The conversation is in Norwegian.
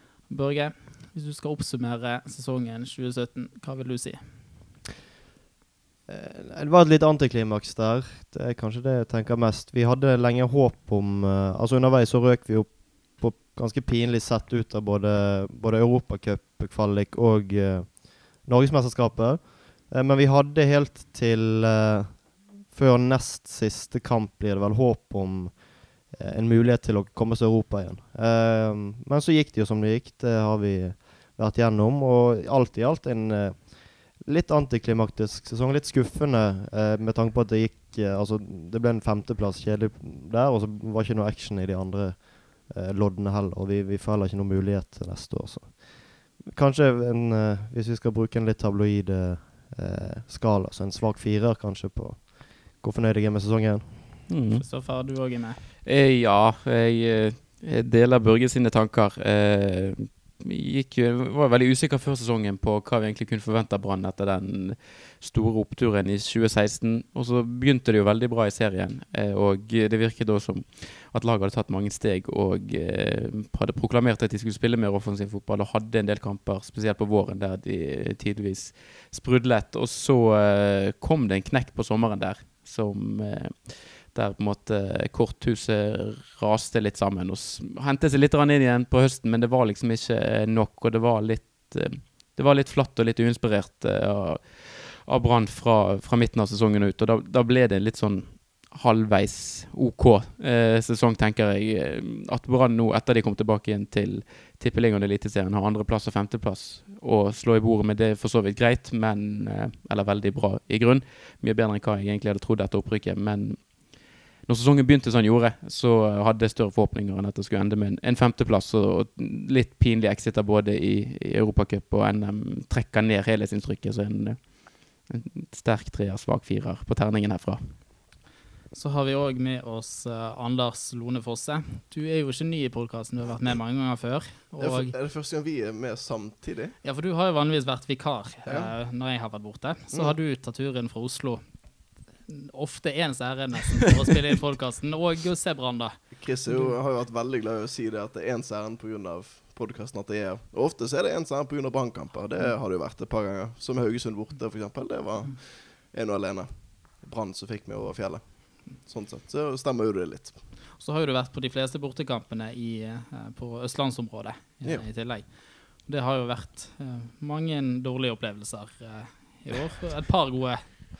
Børge, hvis du skal oppsummere sesongen 2017, hva vil du si? Eh, det var et litt antiklimaks der. Det er kanskje det jeg tenker mest. Vi hadde lenge håp om uh, Altså Underveis så røk vi opp på ganske pinlig sett ut av både, både Europacup-kvalik og uh, Norgesmesterskapet. Uh, men vi hadde helt til uh, før nest siste kamp blir det vel håp om en mulighet til å komme til Europa igjen. men så gikk det jo som det gikk. Det har vi vært gjennom. Og alt i alt en litt antiklimaktisk sesong. Litt skuffende eh, med tanke på at det gikk eh, Altså, det ble en femteplass kjedelig der, og så var ikke noe action i de andre eh, loddene heller. Og vi, vi får heller ikke noen mulighet til neste år, så Kanskje en eh, Hvis vi skal bruke en litt tabloid eh, skala, så en svak firer kanskje på hvor fornøyd jeg er med sesongen. Mm. Kristoffer, du òg er med? Eh, ja, jeg, jeg, deler Børge sine tanker. Eh, gikk, var veldig usikker før sesongen på hva vi egentlig kunne forvente av Brann etter den store oppturen i 2016. Og så begynte det jo veldig bra i serien. Eh, og det virket da som at laget hadde tatt mange steg og eh, hadde proklamert at de skulle spille mer offensiv fotball og hadde en del kamper, spesielt på våren, der de tidvis sprudlet. Og så eh, kom det en knekk på sommeren der som der på en måte korthuset raste litt sammen. Og hentet seg litt inn igjen på høsten, men det var liksom ikke nok. Og det var litt, eh, det var litt flatt og litt uinspirert eh, av, Brann fra, fra, midten av sesongen ut. Og da, da, ble det litt sånn halvveis OK eh, sesong, tenker jeg. At Brann nå, etter de kom tilbake igjen til Tippeligaen og Eliteserien, har andreplass og femteplass å slå i bordet med, det for så vidt greit, men eh, Eller veldig bra i grunn. Mye bedre enn hva jeg egentlig hadde trodd etter opprykket. men når sesongen begynte som den gjorde, så hadde jeg større forhåpninger enn at det skulle ende med en, en femteplass. Og, litt pinlig exiter både i, i Europacup og NM trekker ned helhetsinntrykket. Så en, en sterk treer, svak firer på terningen herfra. Så har vi òg med oss uh, Anders Lone Fosse. Du er jo ikke ny i podkasten, du har vært med mange ganger før. er det første gang vi er med samtidig? Ja, for du har jo vanligvis vært vikar ja. når jeg har vært borte. Så mm. har du tatt turen fra Oslo ofte ens ære nesten for å spille inn podkasten, og å se Brann, da. Chris jo, har jo vært veldig glad i å si det at det er ens ærend pga. podkasten at det er. Og ofte så er det ens ærend pga. brannkamper. Det har det jo vært et par ganger. Som Haugesund borte, f.eks. Det var en og alene. Brann som fikk meg over fjellet. Sånn sett. Så stemmer jo det litt. Så har jo du vært på de fleste bortekampene i, eh, på østlandsområdet i, ja. i tillegg. Det har jo vært uh, mange dårlige opplevelser i år. Et par gode.